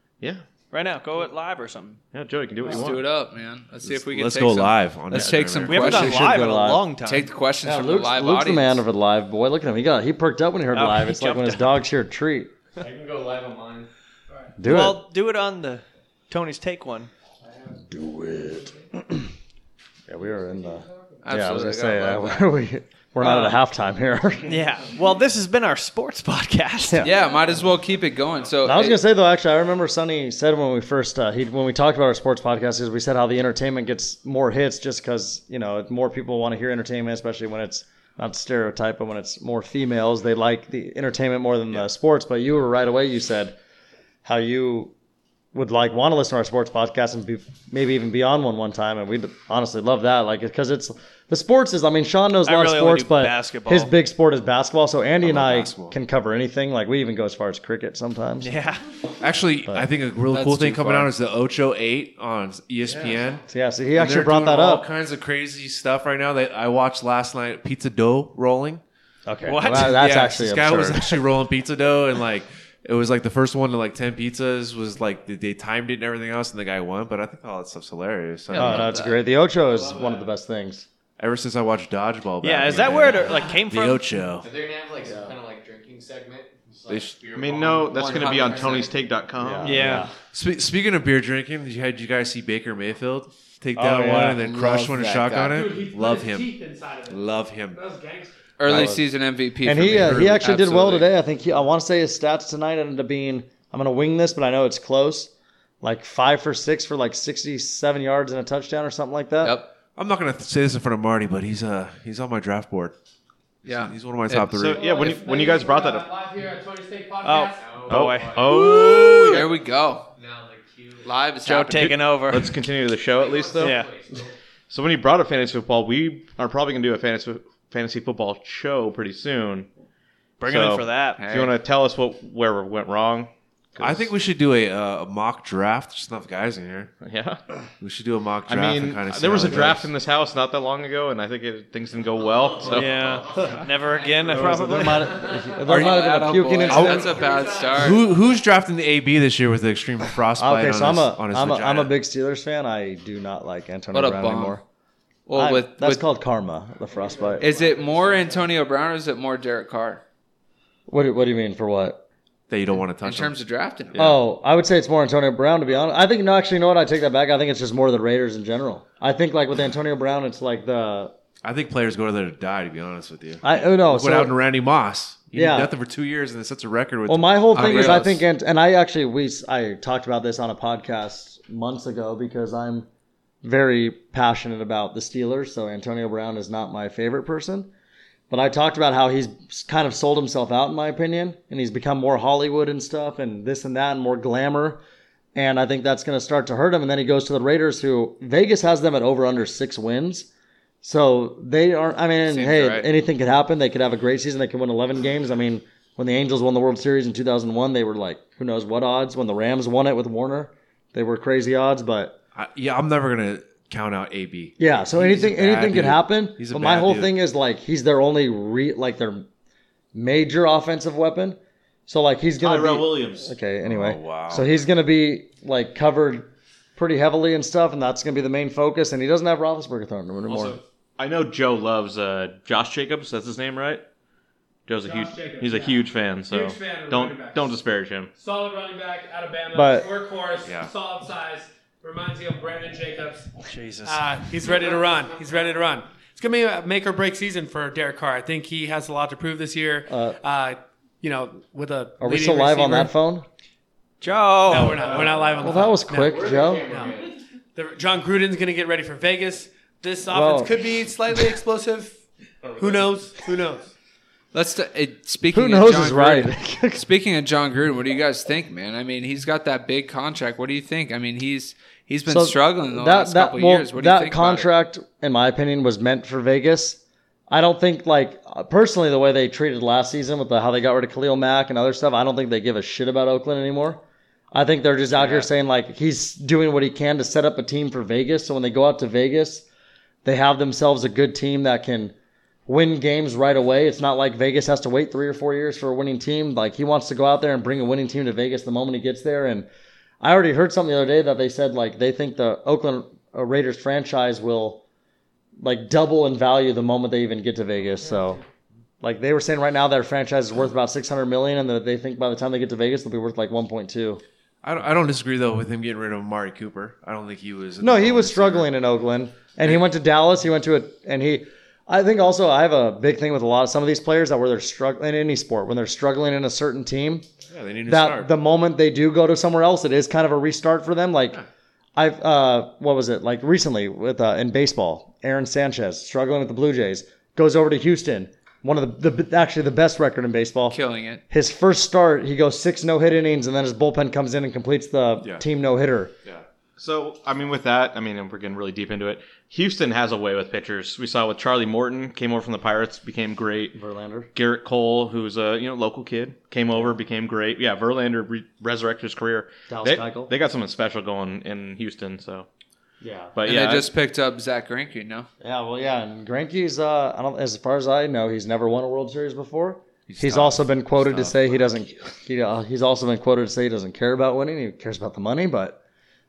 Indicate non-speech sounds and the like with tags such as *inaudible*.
yeah, right now. Go it live or something. yeah. Joe, you can do what you want. Let's you do it up, man. Let's see if we can. Let's take go some, live on Let's take some We haven't done questions. should live in a long time. Take the questions Yeah, from Luke's, the live Luke's the man of it live. Boy, look at him. He got he perked up when he heard Oh, live. he It's like when jumped his dog's here treat. I can go live on mine. Do well, do it on the Tony's Take one. Do it. *clears throat* yeah, we are in the. Yeah, I was Absolutely, gonna say uh, love we're, *laughs* we, we're not at a halftime here. *laughs* Yeah. Well, this has been our sports *laughs* podcast. Yeah. Yeah, might as well keep it going. So I was gonna say though, actually, I remember Sonny said when we first uh, he when we talked about our sports podcast is we said how the entertainment gets more hits just because you know more people want to hear entertainment, especially when it's not stereotype, but when it's more females, they like the entertainment more than the sports. But you were right away. You said how you would like want to listen to our sports podcast and be, maybe even be on one one time, and we'd honestly love that, like because it's the sports is. I mean, Sean knows a lot really of sports, but basketball. his big sport is basketball. So Andy and I basketball. can cover anything. Like we even go as far as cricket sometimes. Yeah. Actually, I think a really cool thing coming far. out is the Ocho Eight on ESPN. So, yeah, so he actually brought doing that all up. kinds of crazy stuff right now. That I watched last night. Pizza dough rolling. Okay, What? well, that- that's Yeah, actually this guy was actually rolling pizza dough and like it was like the first one to like ten pizzas was like they, they timed it and everything else and the guy won. But I think all that stuff's hilarious. So, Oh, no, it's great. The Ocho is one of the best things. Ever since I watched dodgeball, back Yeah. Is that where it like came the from? The Ocho? Are they gonna have like some kind of like drinking segment? Like, sh- I mean, no, that's going to be on 100%. Tony'sTake.com. Yeah. Spe- speaking of beer drinking, did you, did you guys see Baker Mayfield take oh, down Oh, yeah. one and then crush Love one and that shotgun guy. it? Dude, he put Love his him. teeth inside of it. Love him. That was gangster. early was- season MVP. And for he me. uh, he actually did well today. I think he, I want to say his stats tonight ended up being I'm gonna wing this, but I know it's close. Like five for six for like 67 yards and a touchdown or something like that. Yep. I'm not gonna say this in front of Marty, but he's uh he's on my draft board. Yeah. He's one of my top three. So yeah, when you, when you guys brought that up, Live here at Tony's Take Oh. Podcast. Oh, boy. oh, There we go. Now the cue. Live is Joe happening. taking over. let's continue the show at least though. Yeah. So when you brought up fantasy football, we are probably going to do a fantasy fantasy football show pretty soon. Bring him in for that. If you want to tell us what where we went wrong, I think we should do a, uh, a mock draft. There's enough guys in here. yeah. We should do a mock draft. I draft. mean, and kind of there was a draft in this house not that long ago, and I think it, things didn't go well. So Yeah. Never again. There Probably. might, there might you- have been a puking. That's a bad start. Who who's drafting the AB this year with the extreme frostbite Okay, on, so I'm his, a on his I'm a, vagina? I'm a big Steelers fan. I do not like Antonio Brown bum. anymore. Well, I- with, that's with called karma, the frostbite. is it more Antonio Brown or is it more Derek Carr what, do- what do you mean for what? that you don't want to touch in terms him. of drafting? him? Oh, I would say it's more Antonio Brown to be honest. I think no, actually, you know what? I take that back. I think it's just more the Raiders in general. I think like with Antonio Brown, it's like the I think players go there to die. To be honest with you, I oh no. Look what so- happened to Randy Moss. He Yeah. did nothing for two years and then sets a record with. Well, my whole thing is I think, and, and I actually we I talked about this on a podcast months ago because I'm very passionate about the Steelers. So Antonio Brown is not my favorite person, but I talked about how he's kind of sold himself out, in my opinion, and he's become more Hollywood and stuff, and this and that, and more glamour. and I think that's going to start to hurt him. And then he goes to the Raiders, who Vegas has them at over under six wins. So they aren't. I mean, Seems hey, right. anything could happen. They could have a great season. They could win 11 games. I mean, when the Angels won the World Series in 2001, they were like, who knows what odds. When the Rams won it with Warner, they were crazy odds. But I, yeah, I'm never gonna count out AB. yeah, so He's anything a bad anything could happen. He's a but my whole dude. thing is like he's their only re like their major offensive weapon. So like he's gonna Tyrell be Williams. okay. Anyway, Oh, wow. so he's gonna be like covered pretty heavily and stuff, and that's gonna be the main focus. And he doesn't have Roethlisberger throwing him anymore. Also, I know Joe loves uh, Josh Jacobs. That's his name, right? Joe's a huge. Jacobs, he's a yeah. huge fan. So Huge fan of don't don't disparage him. Solid running back, Alabama, But- workhorse, Yeah. solid size. Reminds you of Brandon Jacobs. Jesus. Uh, he's ready to run. He's ready to run. It's gonna be a make or break season for Derek Carr. I think he has a lot to prove this year. Uh, you know, with a Are we leading still live on that phone? Joe. No, we're not. We're not live on Well, the that phone. was No. quick, Joe. No. The, Jon Gruden's going to get ready for Vegas. This offense Well- could be slightly explosive. *laughs* Who knows? Who knows? Let's. T- it, speaking. Who knows of John is right. *laughs* Speaking of Jon Gruden, what do you guys think, man? I mean, he's got that big contract. What do you think? I mean, he's he's been So struggling the last couple well, years. What do you that think? about it? contract, in my opinion, was meant for Vegas. I don't think, like uh, personally, the way they treated last season with the, how they got rid of Khalil Mack and other stuff, I don't think they give a shit about Oakland anymore. I think they're just out here saying like he's doing what he can to set up a team for Vegas. So when they go out to Vegas, they have themselves a good team that can win games right away. It's not like Vegas has to wait three or four years for a winning team. Like he wants to go out there and bring a winning team to Vegas the moment he gets there. And I already heard something the other day that they said like they think the Oakland uh, Raiders franchise will like double in value the moment they even get to Vegas. So like they were saying right now their franchise is worth about 600 million and that they think by the time they get to Vegas they'll be worth like 1.2. I don't, I don't disagree though with him getting rid of Amari Cooper. I don't think he was. No, he was struggling in Oakland, and he went to Dallas. He went to it, and he. I think also I have a big thing with a lot of some of these players that where they're struggling in any sport when they're struggling in a certain team. Yeah, they need to That start. the moment they do go to somewhere else, it is kind of a restart for them. Like I've uh, what was it like recently with uh, in baseball? Aaron Sanchez struggling with the Blue Jays goes over to Houston. One of the, the actually the best record in baseball. killing it. His first start, he goes six no hit innings, and then his bullpen comes in and completes the Yeah. team no hitter. yeah. So I mean, with that, I mean, and we're getting really deep into it. Houston has a way with pitchers. We saw with Charlie Morton came over from the Pirates, became great. Verlander. Gerrit Cole, who's a you know local kid, came over, became great. Yeah, Verlander re- resurrected his career. Dallas They, Keuchel. they got something special going in Houston. So, Yeah. but And yeah, they just picked up Zach Greinke. No, Yeah, well, yeah, and Greinke's. Uh, I don't. As far as I know, he's never won a World Series before. He's, tough. also been quoted to say he doesn't. He, uh, he's also been quoted to say he doesn't care about winning. He cares about the money, but